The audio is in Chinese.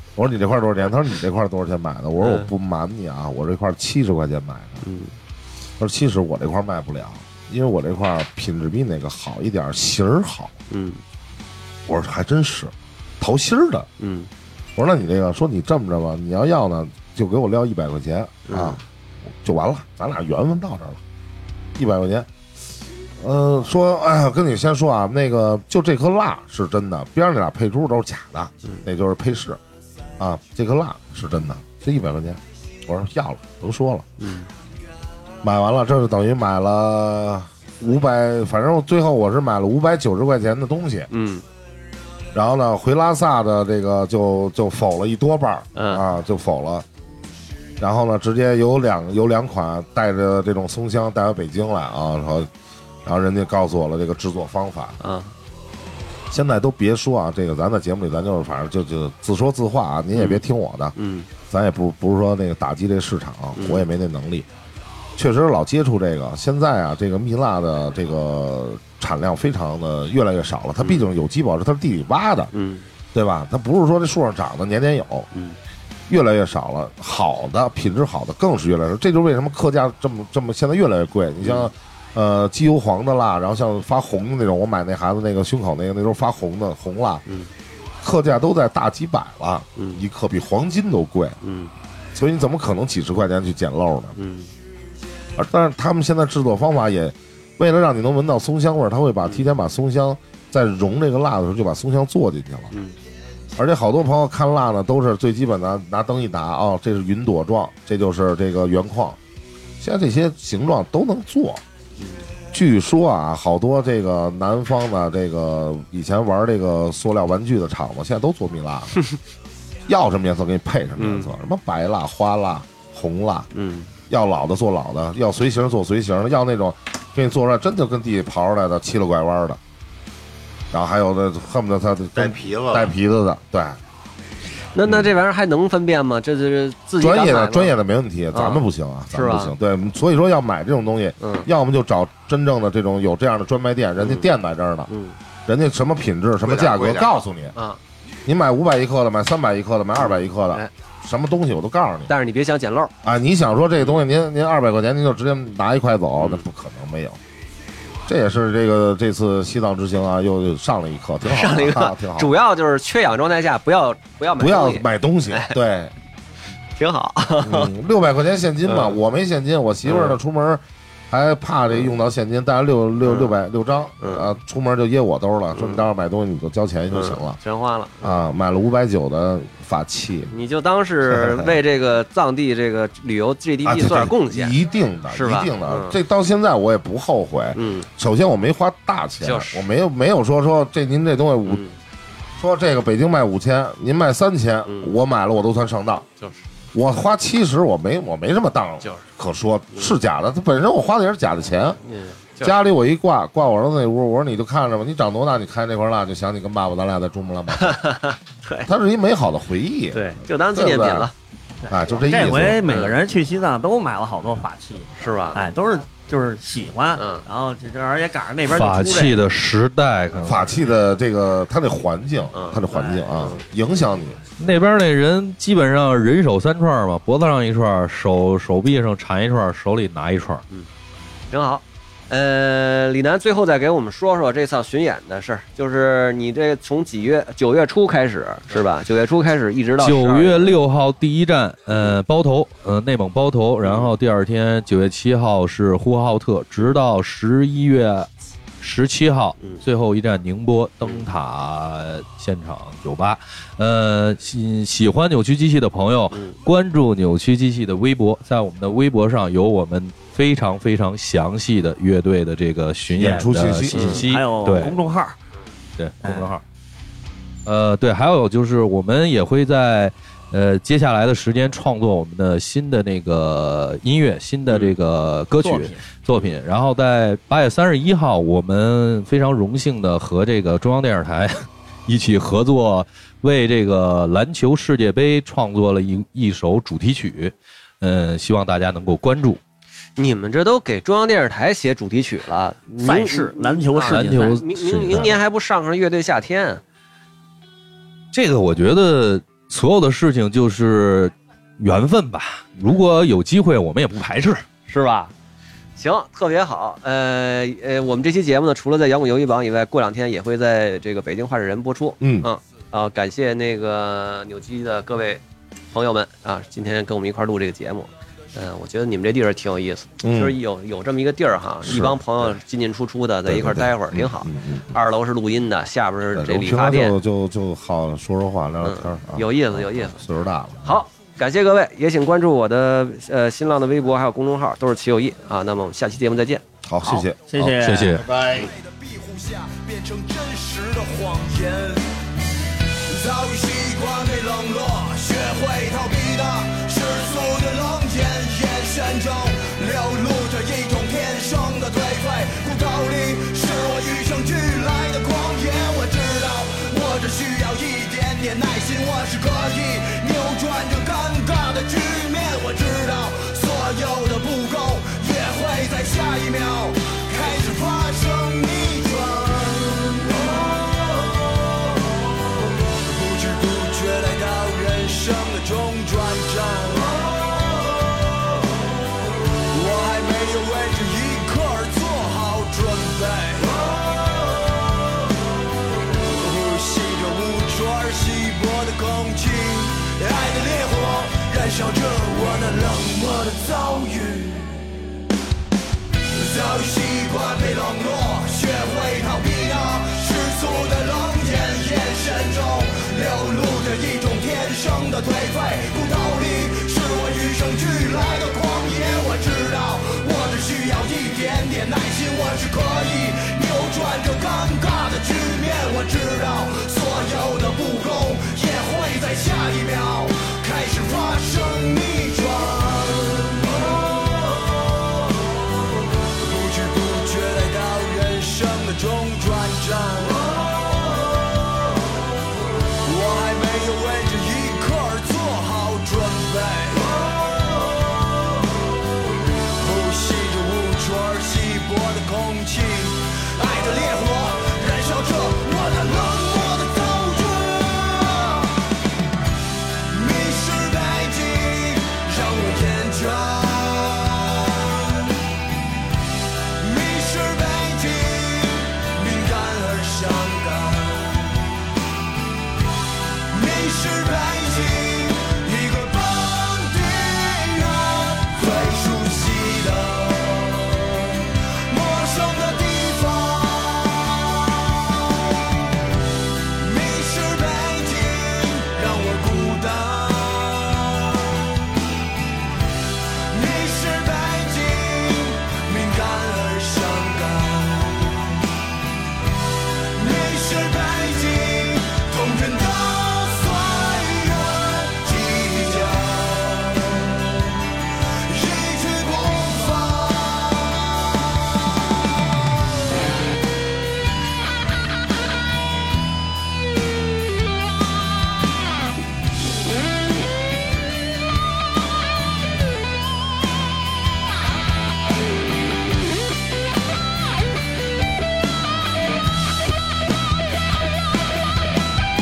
我说你这块多少钱？他说你这块多少钱买的？我说我嗯不瞒你啊，我这块七十块钱买的。嗯，他说七十我这块卖不了，因为我这块品质比你那个好一点，型儿好。嗯我说还真是，桃心儿的。嗯我说那你这个，说你这么着吧，你要要呢，就给我撂一百块钱啊，就完了，咱俩缘分到这儿了，一百块钱。呃，说，哎呀，跟你先说啊，那个就这颗蜡是真的，边上那俩配珠都是假的，那就是配饰，啊，这颗蜡是真的，这一百块钱，我说要了，都说了，嗯，买完了，这是等于买了五百，反正最后我是买了五百九十块钱的东西，嗯然后呢，回拉萨的这个就就否了一多半儿、嗯啊，就否了。然后呢，直接有两有两款带着这种松香带回北京来啊，然后然后人家告诉我了这个制作方法。啊，现在都别说啊，这个咱在节目里咱就是反正就就自说自话啊，您也别听我的，嗯咱也不不是说那个打击这市场，我也没那能力。确实老接触这个，现在啊，这个蜜蜡的这个产量非常的越来越少了。它毕竟有机宝石，它是地里挖的，嗯对吧？它不是说这树上长的年年有，嗯，越来越少了。好的品质好的更是越来越少，这就是为什么客价这么这么现在越来越贵。嗯你像，呃，机油黄的蜡，然后像发红的那种，我买那孩子那个胸口那个那时候发红的红蜡，嗯，客价都在大几百了，嗯一克比黄金都贵，嗯所以你怎么可能几十块钱去捡漏呢？嗯啊，但是他们现在制作方法也，为了让你能闻到松香味儿，他会把提前把松香在融这个蜡的时候就把松香做进去了。嗯，而且好多朋友看蜡呢，都是最基本的拿灯一打，哦，这是云朵状，这就是这个原矿。现在这些形状都能做。据说啊，好多这个南方的这个以前玩这个塑料玩具的厂子，现在都做蜜蜡了要什么颜色给你配什么颜色，什么白蜡、花蜡、红蜡，嗯要老的做老的，要随形做随形的，要那种给你做出来真就跟地里刨出来的，七了拐弯的。然后还有的恨不得他带皮子了带皮子的，对，那那这玩意儿还能分辨吗？这就是自己专敢业买的吗专业的没问题，咱们不行啊，咱们不行。对，所以说要买这种东西，嗯要么就找真正的这种有这样的专卖店，人家店在这儿呢，嗯人家什么品质、什么价格贵点贵点告诉你，啊，你买五百一克的，买三百一克的，买二百一克的哎，什么东西我都告诉你。但是你别想捡漏，啊，你想说这个东西，您您二百块钱您就直接拿一块走，那不可能没有。这也是这个这次西藏之行啊，又又上了一课，挺好的，上了一啊个挺好的。主要就是缺氧状态下不要不要买不要东西哎买东西，对， 嗯挺好，六百块钱现金嘛，嗯我没现金，我媳妇儿呢出门还怕这用到现金，带了六六六百六张，嗯啊，出门就掖我兜了，说嗯你待会儿买东西你就交钱就行嗯了， 全花了。啊，买了五百九的法器，你就当 是为这个藏地这个旅游啊， GDP 对做点对贡献。一定的，是吧一定的嗯，这到现在我也不后悔，嗯，首先我没花大钱，就是我没有没有说说这您这东西五、嗯说这个北京卖五千，您卖三千、嗯我买了我都算上当。就是我花七十，我没我没什么当就是可说，是假的。它本身我花的也是假的钱。嗯，就是家里我一挂挂我儿子那屋，我说你就看着吧，你长多大你开那块蜡就想你跟爸爸咱俩在珠穆朗玛峰。 对它是一美好的回忆。对，就当纪念品了，哎，就这意思。这回每个人去西藏都买了好多法器，是吧？哎，都是就是喜欢，啊嗯然后这这玩意儿也赶上那边就法出这器的时代，可能法器的这个它的环境嗯，它的环境啊，影响你。那边那人基本上人手三串嘛，脖子上一串，手手臂上缠一串，手里拿一串，挺好，呃，李楠最后再给我们说说这次巡演的事儿，就是你这从几月九月初开始是吧？九月初开始一直到九12月六号第一站，呃，包头，呃，内蒙包头，然后第二天九月七号是呼和浩特，直到十一月十七号嗯，最后一站宁波灯塔现场酒吧。呃，喜喜欢扭曲机器的朋友嗯，关注扭曲机器的微博，在我们的微博上有我们。非常非常详细的乐队的这个巡演演出的信息信息，嗯还有对公众号，哎对，公众号。呃，对，还有就是我们也会在呃接下来的时间创作我们的新的那个音乐、新的这个歌曲作品作品。然后在八月三十一号，我们非常荣幸的和这个中央电视台 一起合作，为这个篮球世界杯创作了一一首主题曲。嗯，希望大家能够关注。你们这都给中央电视台写主题曲了，明啊赛事嗯篮球世篮界球世界赛明明明年还不上上乐队夏天？这个我觉得所有的事情就是缘分吧。如果有机会，我们也不排斥。是吧？行，特别好。呃呃，我们这期节目呢，除了在摇滚游戏榜以外，过两天也会在这个北京话事人播出。嗯啊啊，感谢那个扭机的各位朋友们啊，今天跟我们一块儿录这个节目。嗯，我觉得你们这地儿挺有意思，嗯就是有有这么一个地儿哈，一帮朋友进进出出的，在一块儿待会儿挺好。嗯二楼是录音的，下边是对这我理平发常店就，就就好说说话聊聊嗯天儿啊，，有意思，有意思。岁数大了。好，感谢各位，也请关注我的呃新浪的微博还有公众号，都是齐有义啊。那么我们下期节目再见。好，谢谢。谢谢谢谢。拜。的庇护下，变成真实的谎言。早已习惯被冷落，学会逃避的世俗的冷眼，眼神中流露着一种天生的颓废。骨头里是我与生俱来的狂野，我知道我只需要一点点耐心，我是可以扭转这尴尬的局面。我知道所有的不够也会在下一秒开始发生逆转。不知不觉来到人生的中转站。我还没有为这一刻而做好准备。呼吸着污浊而稀薄的空气，爱的烈火燃烧着我那冷漠的遭遇。早已习惯被冷落，学会逃避那世俗的冷眼，眼神中流露着一种天生的颓废。骨头里是我与生俱来的狂野，我知道我只需要一点点耐心，我是可以扭转这尴尬的局面。我知道所有的不公也会在下一秒开始发生逆转。不知不觉来到人生的中转站。我还没有为这一刻而做好准备。呼吸着污浊而稀薄的空气，爱的烈火燃烧着我那冷漠的遭遇。迷失殆尽，让我厌倦。迷失北极，敏感而伤感。